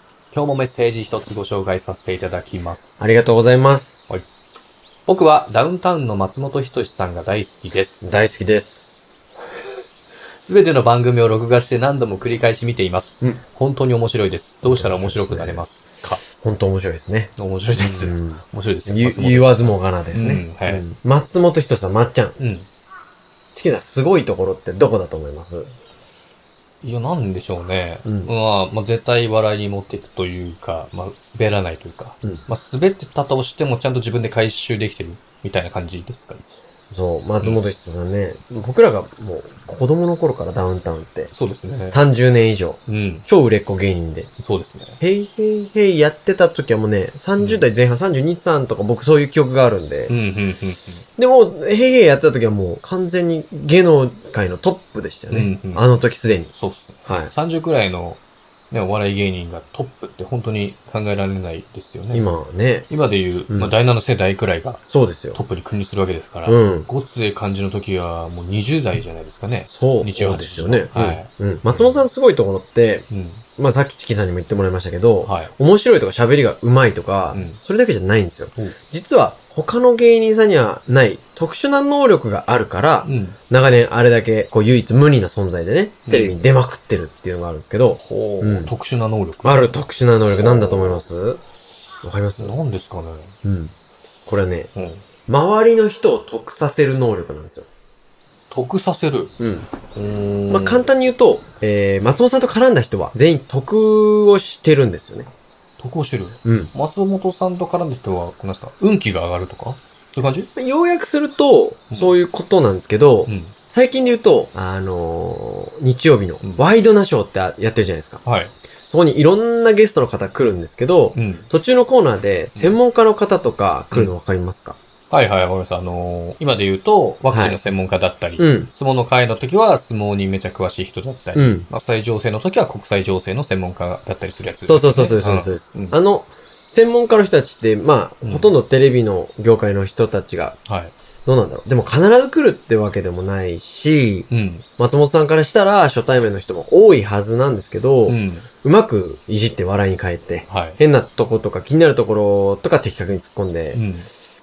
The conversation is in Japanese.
今日もメッセージ一つご紹介させていただきます。ありがとうございます。僕はダウンタウンの松本人志さんが大好きです。大好きです。すべての番組を録画して何度も繰り返し見ています。うん本当に面白いです。どうしたら面白くなれますか本当面白いですね。面白いです。うん面白いです。ゆ松本言わずもがなですね。うんはいうん松本人志さん、まっちゃん。うん。チキンさん、すごいところってどこだと思いますいや、なんでしょうね。うんまあ、まあ、絶対笑いに持っていくというか、まあ、滑らないというか、うんまあ、滑ってたとしても、ちゃんと自分で回収できてるみたいな感じですかね。そう、松本人志さんね、僕らがもう子供の頃からダウンタウンって、そうですね。 30年以上、うん、超売れっ子芸人で、そうですね。ヘイヘイヘイやってた時はもうね、30代前半、32、3とか僕そういう記憶があるんで、うん、うん、うんでも、ヘイヘイやってた時はもう完全に芸能界のトップでしたよね。うんうんあの時すでに。そうですね。は30くらいの、ね、お笑い芸人がトップって本当に考えられないですよね。。今はね、今でいう、うんまあ、第7世代くらいがそうですよト。ップに君臨するわけですから、うん。ごつえ感じの時はもう20代じゃないですかね。そう。日曜そう8ですよね、はいうん。うん。松本さんのすごいところって、うん。まあさっきチキさんにも言ってもらいましたけど、はい。面白いとか喋りが上手いとか、うんそれだけじゃないんですようん。実は他の芸人さんにはない特殊な能力があるからう、ん。長年あれだけこう唯一無二な存在でね、テレビに出まくってるっていうのがあるんですけど、ほう、うん特殊な能力。ある特殊な能力なんだと思いますわかります何ですかね。うん。これはね、うん。周りの人を得させる能力なんですよ。得させる。うん。うんまあ、簡単に言うと、えー、松本さんと絡んだ人は全員得をしてるんですよね。得をしてる。うん。松本さんと絡んでる人は、こんなんですか運気が上がるとかそういう感じようやくするとうん、そういうことなんですけど、うん。最近で言うと、あのー日曜日のうんワイドナショーってあやってるじゃないですか。はい。そこにいろんなゲストの方来るんですけど、うん。途中のコーナーで専門家の方とか来るのわかりますか、はいはい、わかりました。あのー今で言うと、ワクチンの専門家だったり、うん。相撲の会の時は相撲にめちゃ詳しい人だったり、うん。国際情勢の時は国際情勢の専門家だったりするやつ、そうそうそうそうそうそうです、うんあの、専門家の人たちって、まあ、うんほとんどテレビの業界の人たちが、うんはい。どうなんだろう。でも必ず来るってわけでもないし、うん。松本さんからしたら初対面の人も多いはずなんですけう。ど、うんまくいじって笑いに変えて、はい。変なとことか気になるところとか的確に突っ込んで、うん。